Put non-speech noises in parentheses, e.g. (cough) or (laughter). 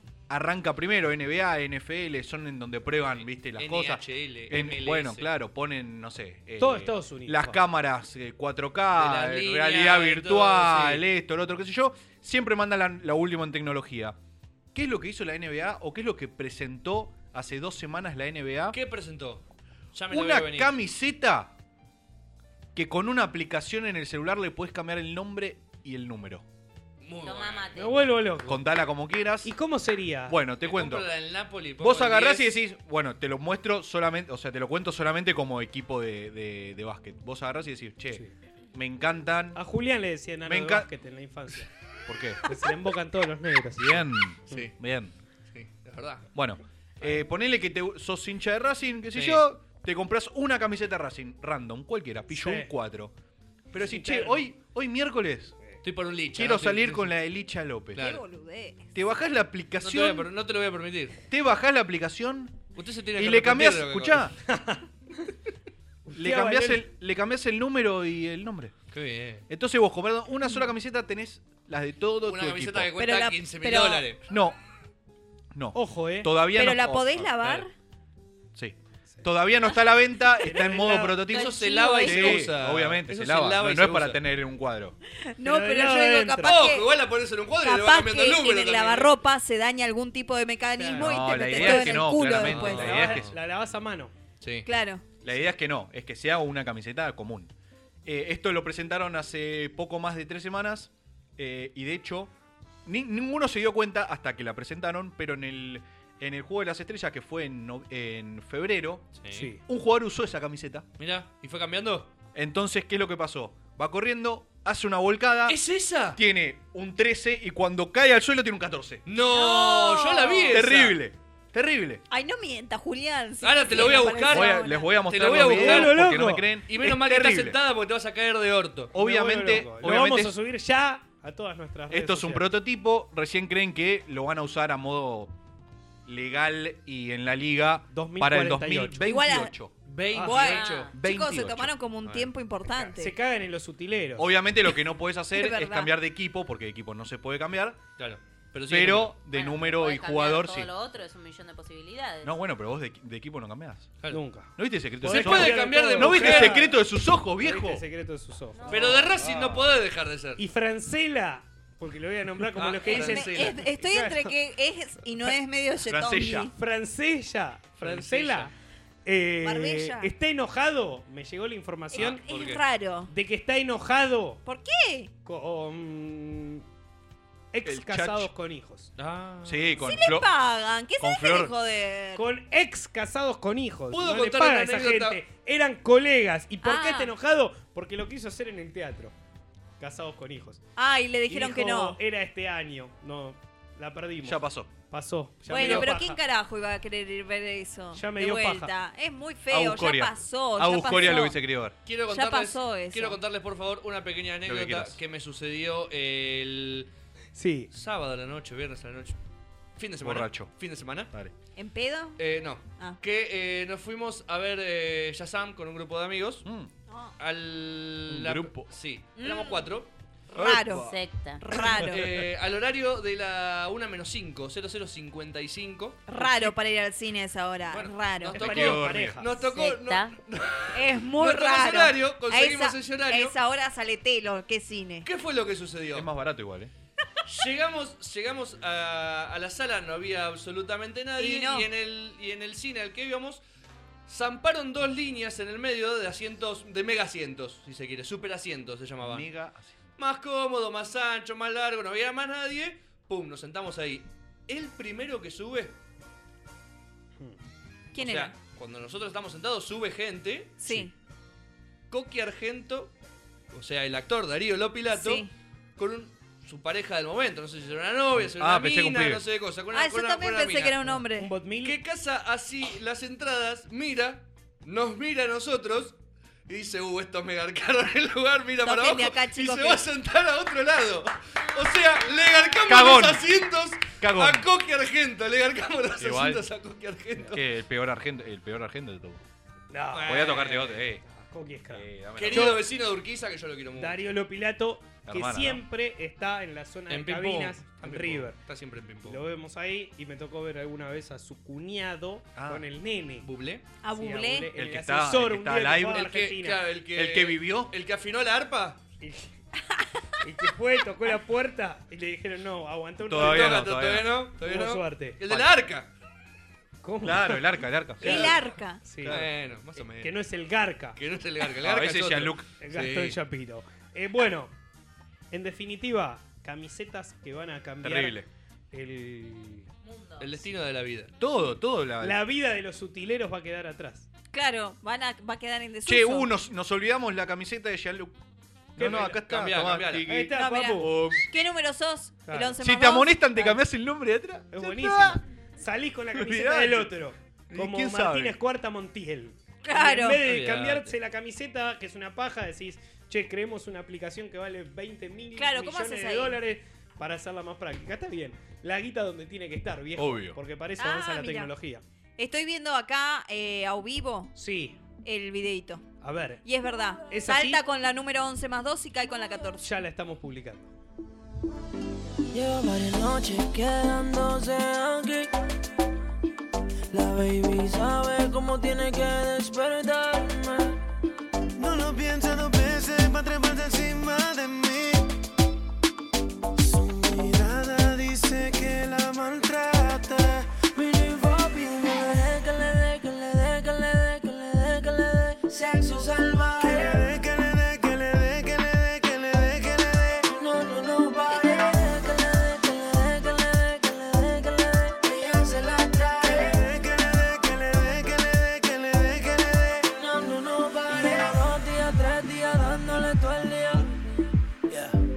arranca primero. NBA, NFL, son en donde prueban viste las cosas. NHL, En- MLS. bueno, claro, ponen, no sé. eh, Todo Estados Unidos. Las cámaras eh, 4K, De las eh, líneas, realidad de todo, virtual, sí. esto, el otro, qué sé yo. Siempre mandan la, la última en tecnología. ¿Qué es lo que hizo la NBA o qué es lo que presentó hace dos semanas la NBA? ¿Qué presentó? Ya me lo una veo venir. camiseta que con una aplicación en el celular le puedes cambiar el nombre y el número. Muy Tomá mate. Me vuelvo loco. Contala como quieras. ¿Y cómo sería? Bueno, te Me cuento. compro la del Napoli, pongo Vos el agarrás y 10. decís, bueno, te lo muestro solamente, o sea, te lo cuento solamente como equipo de, de- de básquet. Vos agarrás y decís, che, me encantan. A Julián le decían Me enano de encan- básquet en la infancia. ¿Por qué? Que se le embocan todos los negros. Bien. Bien. Sí, es verdad. Bueno, eh, ponele que te, sos hincha de Racing, qué sé Sí. yo, te compras una camiseta Racing, random, cualquiera, Sí. pilló un 4. Pero si, che, Interno. hoy, hoy miércoles Estoy por un licha. quiero ¿no? salir Sí, sí, con sí. la de Licha López. Claro. Te bajás No te, la voy a aplicación, per- no te lo voy a permitir. te bajás la aplicación Usted se tiene que y le arrepentir cambiás, de lo que escuchá, (laughs) le Usted va a cambiás, valer. el, le cambiás el número y el nombre. Qué bien. Entonces vos comprando una sola camiseta tenés las de todo Una tu camiseta equipo. que cuesta Pero la- 15.000 pero- dólares. No, no. Ojo, eh. Todavía Pero no- la oh, podés oh, lavar. claro. Sí. Todavía no está a la (laughs) venta, está en modo lava- prototipo. Eso se lava y Sí, se usa. Obviamente, Eso se se lava. lava No, y no se es para usa. tener en un cuadro. ¿eh? No, pero yo digo capaz Ojo, que. igual la pones en un cuadro y le vas Capaz cambiando el que en número. el también. ¿eh? lavarropa se daña algún tipo de mecanismo y te metes todo en el culo después. La idea es que- pues, La lavas a mano. Claro. La idea es que no, es que sea una camiseta común. Eh, esto lo presentaron hace poco más de tres semanas eh, y de hecho ni- ninguno se dio cuenta hasta que la presentaron, pero en el, en el Juego de las Estrellas, que fue en, no- en febrero, Sí. un jugador usó esa camiseta. Mirá, ¿y fue cambiando? Entonces, ¿qué es lo que pasó? Va corriendo, hace una volcada. ¿Es esa? Tiene un 13 y cuando cae al suelo tiene un 14. No, yo la vi esa. Terrible, terrible. Ay, no mienta, Julián. sí, Ahora te lo voy a me buscar. parece Voy a- ahora. les voy a Te mostrar lo voy a los videos buscar porque no me creen. Y menos Es mal que estás terrible. sentada porque te vas a caer de orto. Obviamente, Lo obviamente vamos a subir ya a todas nuestras redes esto es un sociales. prototipo. Recién creen que lo van a usar a modo legal y en la liga para el 2028. Igual a- Bueno, Chicos, 28. se 28. tomaron como un Bueno. tiempo importante. Se cagan en los sutileros. Obviamente lo que no puedes Es hacer es, verdad. cambiar de equipo, porque de equipo no se puede cambiar. Claro. Pero, sí de número. de número y Podés cambiar jugador todo sí. lo otro es un millón de posibilidades. No, bueno, pero vos de, de equipo no cambiás. Nunca. ¿No viste el secreto Podés sus ojos? cambiar de cambiar de ¿No viste el mujer? secreto (laughs) de sus ojos, ¿Viste viejo? Ah. el secreto de sus ojos. Pero de Racing no podés dejar de ser. Y Francela, porque lo voy a nombrar como Ah, los que dicen. Francella. Es- estoy entre que es y no es este medio Francella. yetón. Francella. Francella. Eh, Barbella. está enojado. Me llegó la información. Es- es raro. De que está enojado ¿Por qué? con ex El casados chach. Ah. con hijos. Sí, con Si le Flo- pagan, ¿qué se con dejen de Flor. joder? Con ex casados con hijos. ¿Puedo no le contar pagan una a esa anécdota? gente. Eran colegas. ¿Y por qué Ah. está enojado? Porque lo quiso hacer en el teatro. Casados con hijos. Ay, Ah, le dijeron Y que dijo, no. Era este año. No, la perdimos. Ya pasó. Pasó. Ya me Bueno, dio pero paja. ¿quién carajo iba a querer ir ver eso? Ya me de dio vuelta. paja. Es muy feo, ya pasó. A ya Buscoria pasó. lo hubiese querido ver. Quiero Ya contarles, pasó eso. quiero contarles por favor una pequeña anécdota quieras. que, me sucedió el Sí. sábado a la noche, viernes a la noche. Fin de semana. Borracho. Fin de semana. ¿En pedo? Eh, no. Ah. Que eh, nos fuimos a ver eh, Shazam con un grupo de amigos. Al la- grupo. Sí. Mm. Éramos cuatro. Raro. Secta. Raro. Eh, al horario de la 1 menos 5, 0055. Raro para ir al cine a esa hora. raro. Nos tocó, nos tocó no- Secta. es muy Nuestro raro. horario, conseguimos a esa, ese horario. a esa hora sale telo, qué cine. ¿Qué fue lo que sucedió? Es más barato igual, ¿eh? Llegamos, llegamos a, a la sala, no había absolutamente nadie. Y no. en el, y en el cine al que íbamos, zamparon dos líneas en el medio de asientos, de mega asientos, si se quiere, super asientos se llamaban. Mega Más cómodo, más ancho, más largo, no había más nadie. Pum, nos sentamos ahí. El primero que sube. ¿Quién o sea, era? cuando nosotros estamos sentados, sube gente. Sí. Coqui Argento, o sea, el actor Darío Lopilato, Sí. con un- su pareja del momento. No sé si era una novia, si era Ah, una pensé que un mina, pibe. no sé de cosa. Con una- Ah, con yo una- también con una pensé que mina. era un hombre. Que casa así las entradas, mira, nos mira a nosotros y dice, uh, estos me garcaron el lugar, mira para Toquen de abajo acá, y chicos, se que- va a sentar a otro lado. O sea, le garcamos Cagón. los asientos Cagón. a Coque Argento, le garcamos los Igual. asientos a Coque Argento. Que el peor argento, el peor argento de todo. No. Voy a tocarte otro, eh. Coqui es crack. Eh, dame la Querido mano. vecino de Urquiza, que yo lo quiero mucho. Darío Lopilato, que Hermana, ¿no? siempre está en la zona de ping-pong. cabinas Está en ping-pong. River. Está siempre en ping-pong. Lo vemos ahí y me tocó ver alguna vez a su cuñado Ah. con el nene. ¿Bublé? A Sí, a Bublé. Bublé. El El que está, ascensor, el que un está día que live. jugaba El que, Argentina. claro, el que, El que vivió. el que afinó la arpa. Y, (laughs) y que fue, tocó la puerta y le dijeron, no, aguantó un Todavía rato". no, todavía no. Todavía Tuvo no. suerte. El de la arca. ¿Cómo? Claro, el arca, el arca. El arca. Sí. Bueno, más o menos. Que no es el Garca. Que no es el garca. El A garca veces es otro. Jean-Luc. El Sí. Gastón Shapiro. Eh, bueno, en definitiva, camisetas que van a cambiar Terrible. el... El destino de la vida. Todo, todo. La, La vida de los sutileros va a quedar atrás. Claro, van a, va a quedar en desuso. Che, uh, nos, nos olvidamos la camiseta de Jean-Luc. Qué No, no, acá está. Cambiala, tomá, cambiala. tiki. Ahí está, No, mirá. papu. Oh, ¿Qué número sos? El Ah. Claro. 11 Si más te dos? amonestan, te cambiás el nombre de atrás. Es buenísimo. Salís con la camiseta Olvidate. del otro. ¿Y Como quién Martínez sabe? Cuarta Montiel. Claro. Y En vez de Olvidate. cambiarse la camiseta, que es una paja, decís, che, creemos una aplicación que vale 20 mil Claro, ¿cómo millones haces de ahí? dólares para hacerla más práctica. Está bien. La guita donde tiene que estar, viejo. Obvio. Porque para eso Ah, avanza la mirá. tecnología. Estoy viendo acá eh, a vivo Sí. el videito. A ver, Y es verdad. ¿Es así? Salta con la número 11 más 2 y cae con la 14. ya la estamos publicando. Lleva varias noches quedándose aquí. La baby sabe cómo tiene que despertarme. No lo pienses dos veces pa' treparte encima de mí. Su mirada dice que la maltrata. Mire, papi, no le dé, que le dé, que le dé, que le dé, que le dé, que le dé. Sexo Que le salvaje. dé, que le dé, que le dé, que le dé, que le dé, que le dé. No, no, no, pare. Que le dé, que le dé, que le dé, que le dé, que le dé, que le dé. Ella se la trae.